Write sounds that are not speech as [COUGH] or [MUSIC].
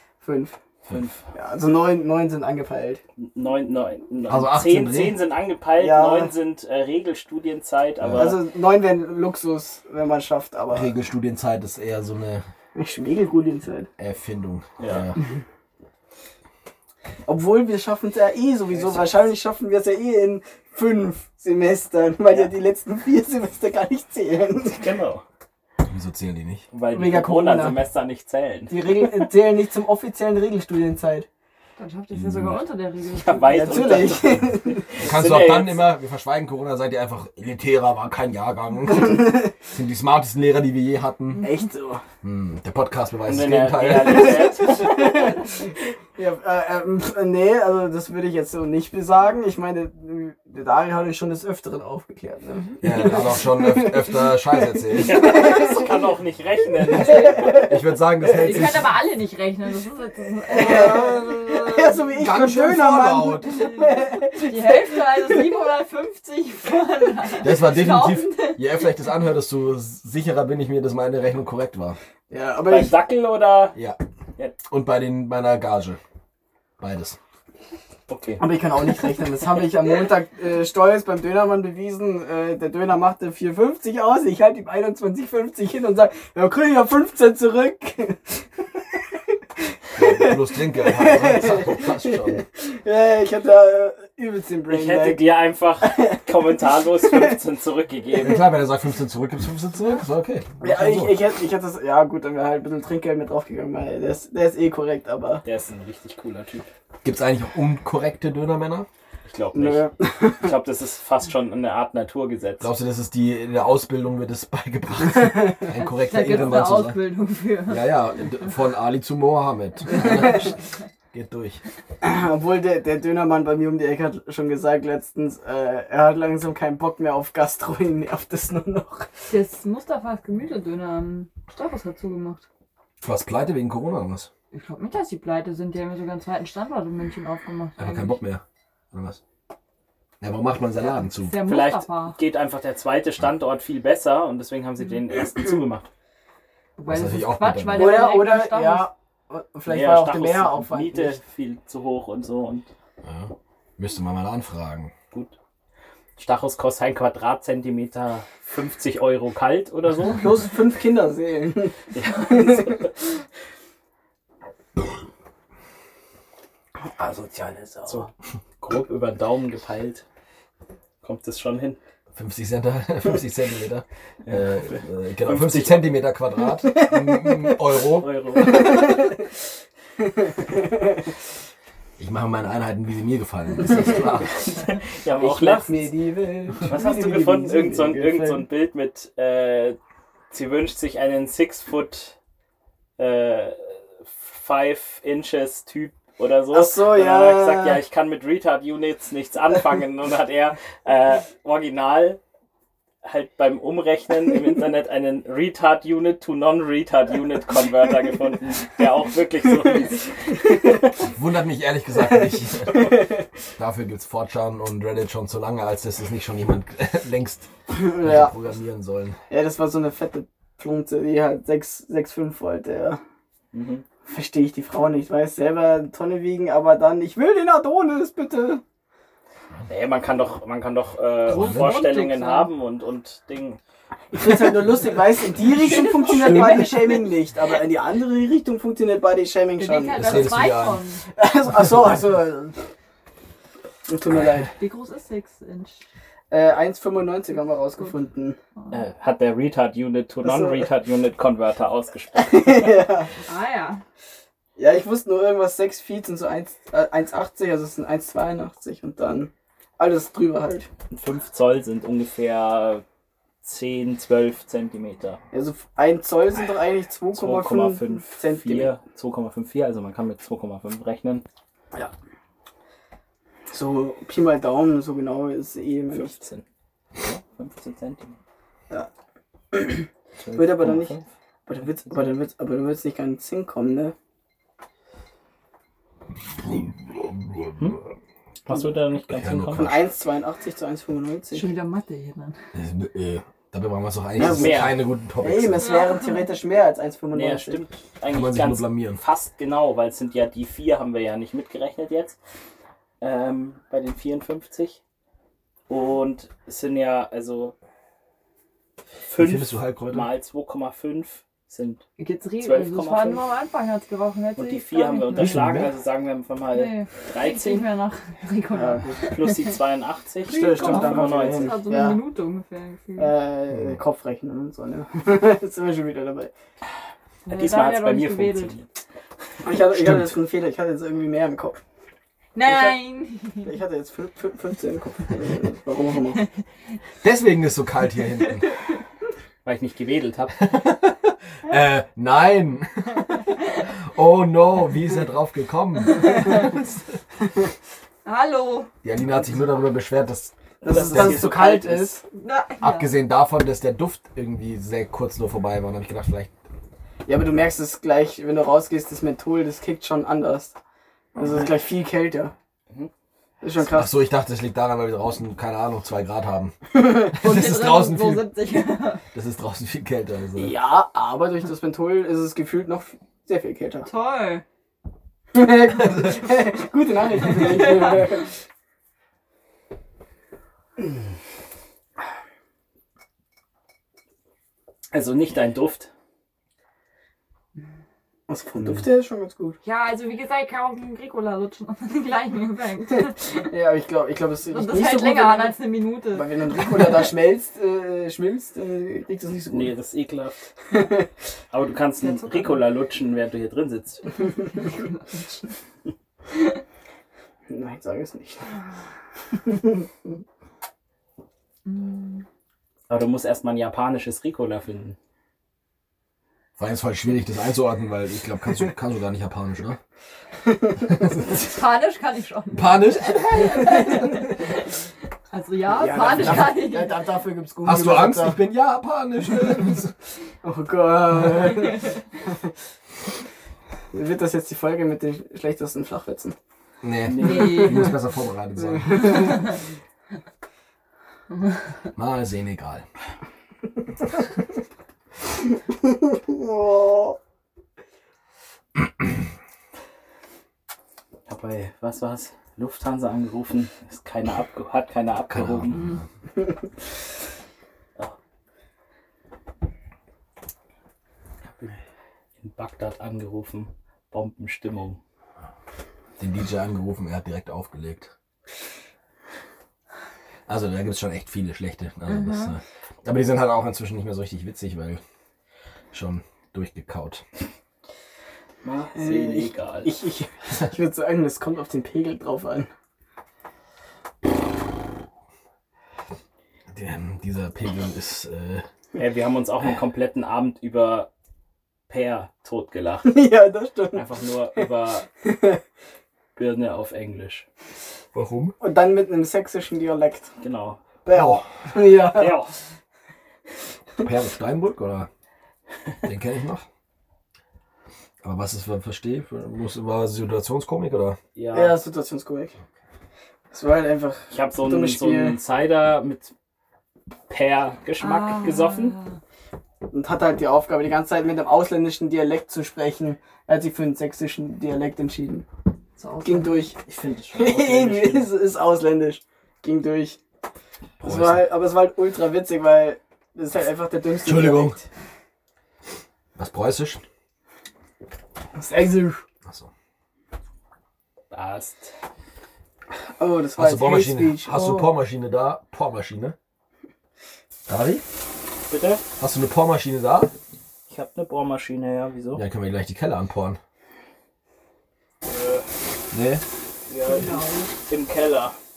Fünf. Fünf. Ja, also neun, neun sind angepeilt. Neun, neun, neun. Also 18 zehn, Dreh. zehn sind angepeilt, Ja. neun sind äh, Regelstudienzeit, aber Also neun wären Luxus, wenn man es schafft, aber Regelstudienzeit ist eher so eine ich schmiegel gut in Zeit. Erfindung. Ja. Obwohl wir schaffen es ja eh sowieso. Wahrscheinlich schaffen wir es ja eh in fünf Semestern, weil ja. Ja. die letzten vier [LAUGHS] Semester gar nicht zählen. genau. Wieso zählen die nicht? Weil die Mega Corona. Corona-Semester nicht zählen. [LAUGHS] Die Regeln zählen nicht zum offiziellen Regelstudienzeit. Dann schafft ihr es ja sogar unter der Regel. Ja, weit Natürlich. unter- Du kannst sind du auch ja dann jetzt- immer, wir verschweigen Corona, seid ihr einfach elitärer, war kein [LAUGHS] Jahrgang. sind die smartesten Lehrer, die wir je hatten. Echt so. Hm, der Podcast beweist Und das in der Gegenteil. Realität, Ja, äh, ähm, pf, nee, also das würde ich jetzt so nicht besagen. Ich meine, der Dario hat euch schon des Öfteren aufgeklärt. Ne? Ja, der hat auch schon öf öfter Scheiß erzählt. ich kann auch nicht rechnen. [LAUGHS] Ich würde sagen, das hält Ich sich kann aber alle nicht rechnen. Das ist jetzt das ist, [LAUGHS] Ja, so wie ich ganz beim schön Dönermann. vorlaut. die Hälfte, also 750 von. Das war definitiv, je öfter ich das anhöre, desto sicherer bin ich mir, dass meine Rechnung korrekt war. Ja, aber Beim ich, Dackel oder? Ja. Und bei den, meiner Gage. Beides. Okay. aber ich kann auch nicht rechnen. Das habe ich am Montag äh, stolz beim Dönermann bewiesen. Äh, der Döner machte 4,50 aus. Ich halte ihm 21,50 hin und sage, ja, kriege ich ja 15 [LAUGHS] zurück. Plus Trinkgeld. [LAUGHS] Passt halt, ne? schon. Äh, ich hatte äh, übelst den Brain Ich hätte Lag. dir einfach kommentarlos 15 zurückgegeben. Ja, klar, wenn er sagt 15 zurück, gibt's 15 zurück. Ist okay. Ja, ich, ich, hätte, ich hätte das, ja gut, dann wäre halt ein bisschen Trinkgeld mit draufgegangen, weil der ist, der ist eh korrekt, aber [CLEARS THROAT] Der ist ein richtig cooler Typ. Gibt's eigentlich auch unkorrekte Dönermänner? Ich glaube nicht. nö. Ich glaube, das ist fast schon eine Art Naturgesetz. Glaubst du, das ist die, in der Ausbildung wird es [LAUGHS] beigebracht? Ein korrekter Da gibt es Ehrenmann eine zu sein. Ausbildung für. Ja, ja, von Ali zu [LAUGHS] Mohammed. Geht durch. Obwohl der, der Dönermann bei mir um die Ecke hat schon gesagt letztens, äh, er hat langsam keinen Bock mehr auf Gastro, [LAUGHS] ihn nervt es nur noch. Das Mustafas Gemüsedöner am Status hat zugemacht. Was pleite wegen Corona oder was? Ich glaube nicht, dass die pleite sind. Die haben ja sogar einen zweiten Standort in München aufgemacht. Also, Einfach keinen Bock mehr. Oder was? Ja, warum macht man seinen Laden zu? Der Vielleicht Mustafa. geht einfach der zweite Standort viel besser und deswegen haben sie den ersten zugemacht. Wobei Das das ist ist natürlich auch Quatsch, gut, weil der Oder, direkt im oder, Stachus- ja, vielleicht Ja, war auch der Stachus Mehreraufwand. Miete nicht. viel zu hoch und so und Ja. Müsste man mal anfragen. gut. Stachus kostet ein Quadratzentimeter 50 Euro kalt oder [LAUGHS] so. Plus fünf Kinderseelen. Ja. Asoziale Sau. So grob über den Daumen gepeilt. Kommt das schon hin? 50 [LAUGHS] Cent, [LAUGHS] 50 Zentimeter. äh, äh, genau, 50 Zentimeter Quadrat. m- m- Oh. Euro. Euro. [LAUGHS] Ich mache meine Einheiten, wie sie mir gefallen. Ist das klar? Ja, aber auch Ich mach letztens. mir die Welt. Was hast du [LAUGHS] gefunden? Irgend so ein, irgend so ein Bild mit, äh, sie wünscht sich einen six foot äh, five inches Typ oder so. Ach so, Und dann ja. Hat er gesagt, ja, ich kann mit Retard Units nichts anfangen. Und hat er äh, original halt beim Umrechnen im Internet einen Retard Unit to Non-Retard Unit Converter gefunden, der auch wirklich [LAUGHS] so hieß. Wundert mich ehrlich [LAUGHS] gesagt nicht. Dafür gibt's Fortran und Reddit schon so lange, als dass es nicht schon jemand [LAUGHS] längst hätte Ja. programmieren sollen. ja, das war so eine fette Plunze, die halt 6,5 wollte. Ja. Mhm. Verstehe ich die Frau nicht, weiß selber Tonne wiegen, aber dann, ich will den Adonis, bitte. Nee, man kann doch, man kann doch äh, Große Vorstellungen Grundsätze. haben und, und Dinge. Ich finde es halt nur lustig, weißt in die Richtung funktioniert Body Shaming nicht, aber in die andere Richtung funktioniert Body Shaming Ich schon. denke halt, Das da redest du zwei dir von. Also, ach so, also. äh, Tut mir leid. Wie groß ist 6 Inch? Äh, 1,95 haben wir rausgefunden. [LAUGHS] Äh, hat der Retard Unit to Ach so. Non-Retard Unit Converter [LAUGHS] ausgesprochen. ja. Ah ja. ja, ich wusste nur irgendwas 6 Feet sind so 1, äh, 1,80, also es sind 1,82 und dann alles drüber halt. Und 5 Zoll sind ungefähr 10, 12 Zentimeter. Also 1 Zoll sind doch eigentlich 2,5 Zentimeter. 2,54, 2,54, also man kann mit 2,5 rechnen. Ja. So Pi mal Daumen, so genau ist eh immer nicht. 15. Ja, 15 Zentimeter. Ja. Wird aber dann nicht- 12,5. Aber dann wird's, aber dann wird's, aber dann wird's nicht ganz hinkommen, ne? Hast du da nicht ganz Ja, nur Von hinkommen? Quatsch. 1,82 zu 1,95. Schon wieder Mathe hier dann. Äh, Dabei waren wir es doch eigentlich Ja, das sind mehr. keine guten Topics. Eben, es wären theoretisch mehr als 1,95. Nee, stimmt. Kann man Eigentlich sich nur ganz blamieren. fast genau, weil es sind ja die 4 haben wir ja nicht mitgerechnet jetzt. Ähm, bei den 54. Und es sind ja also Wie viel 5 bist du Heilkräuter? mal 2,5 sind. Geht's reden? 12,5. Also das war nur am Anfang, hat's gerochen. Jetzt Und die seht's 4 gar haben wir nicht mehr. unterschlagen, mehr. also sagen wir einfach mal Nee, ich nicht 13 mehr nach Ja, Regular. gut. plus die 82. Stimmt, stimmt, dann kommen wir hin. Das hat so eine Ja. Minute ungefähr gefühlt. Also, Äh, Kopfrechnen und so, ne? [LAUGHS] Jetzt sind wir schon wieder dabei. Ja, Ja, diesmal da hat es hat bei er mir doch nicht funktioniert. Ich hatte, ich hatte Stimmt. jetzt einen Fehler, ich hatte jetzt irgendwie mehr im Kopf. Nein! Ich hatte jetzt fün- fün- 15 im Kopf. Warum auch immer. Deswegen ist so kalt [LAUGHS] hier hinten. Weil ich nicht gewedelt habe. Äh, [LAUGHS] nein. Oh no, wie ist er [LAUGHS] drauf gekommen? Hallo! Die Alina hat sich nur darüber beschwert, dass Dass es, Dass dass es es so so kalt kalt ist. Na, ja. abgesehen davon, dass der Duft irgendwie sehr kurz nur vorbei war, und habe ich gedacht, vielleicht Ja, aber du merkst es gleich, wenn du rausgehst, das Menthol, das kickt schon anders. Also es ist gleich viel kälter. Mhm. Ist schon Ach krass. so, ich dachte, es liegt daran, weil wir draußen keine Ahnung zwei Grad haben. Und das hier ist drin draußen so viel, 70. das ist draußen viel kälter. Also. Ja, aber durch das Menthol ist es gefühlt noch f- sehr viel [LAUGHS] kälter. Toll! [LAUGHS] Gute Nachricht. [LAUGHS] Also nicht dein Duft. Also vom Mhm. Duft her ist schon ganz gut. Ja, also wie gesagt, ich kann auch einen Ricola lutschen und den gleichen Effekt. [LAUGHS] Ja, aber ich glaube, ich glaube, es riecht Und das nicht hält so gut, länger an wenn- als eine Minute. Weil wenn ein Ricola da schmelzt, äh, schmilzt, äh, riecht es nicht so gut. Nee, das ist ekelhaft. [LAUGHS] Aber du kannst einen Der Zucker. Ricola lutschen, während du hier drin sitzt. Nein, ich sage es nicht. Mm. Aber du musst erstmal ein japanisches Ricola finden. [LAUGHS] War jetzt voll schwierig, das einzuordnen, weil ich glaube, kannst du, kannst du gar nicht Japanisch, oder? Panisch kann [LAUGHS] ich schon. Japanisch? Also ja, panisch kann [LAUGHS] ich. da- da- dafür gibt's gute Hast du Angst? Ich Übersetzer. bin Japanisch. Oh Gott. Wird das jetzt die Folge mit den schlechtesten Flachwitzen? nee, Nee. ich muss besser vorbereitet sein. Mal sehen, egal. Ich habe bei, was war's? Lufthansa angerufen. Ist keiner abge hat keiner Keine abgehoben. Ahnung. In Bagdad angerufen. Bombenstimmung. den DJ angerufen, er hat direkt aufgelegt. Also da gibt es schon echt viele schlechte. Also das, Mhm. äh, aber die sind halt auch inzwischen nicht mehr so richtig witzig, weil schon durchgekaut. Mach Äh, sie ich, legal. ich, ich, ich würde sagen, es kommt auf den Pegel drauf an. Der, dieser Pegel ist äh, Ey, wir haben uns auch einen kompletten Abend über Pear totgelacht. ja, das stimmt. Einfach nur [LAUGHS] über Birne auf Englisch. Warum? Und dann mit einem sächsischen Dialekt. Genau. Bär. Ja. Ja. Perl Steinbrück oder? Den kenne ich noch. Aber was ist, verstehe, muss war Situationskomik oder? ja. Ja, situationskorrekt. Es war halt einfach. Ich habe so einen, Dummes so einen Spiel. Cider mit Pear-Geschmack Ah. gesoffen. Und hatte halt die Aufgabe, die ganze Zeit mit einem ausländischen Dialekt zu sprechen. Er hat sich für einen sächsischen Dialekt entschieden. So aus- Ging durch. Ich finde es [LAUGHS] schon. Eben, [LAUGHS] ausländisch. ist, ist ausländisch. Ging durch. Es Preußen. war halt, aber es war halt ultra witzig, weil das ist halt einfach der dümmste Entschuldigung. Dialekt. Was preußisch? Sächsisch. Achso. Passt. Oh, Hast du das war jetzt Hate Bohrmaschine? Speech. Hast oh. du Bohrmaschine da? Bohrmaschine? Dari? Bitte? Hast du eine Bohrmaschine da? Ich habe eine Bohrmaschine, ja, wieso? Ja, dann können wir gleich die Keller anporen. Nee? Ja, Im Keller.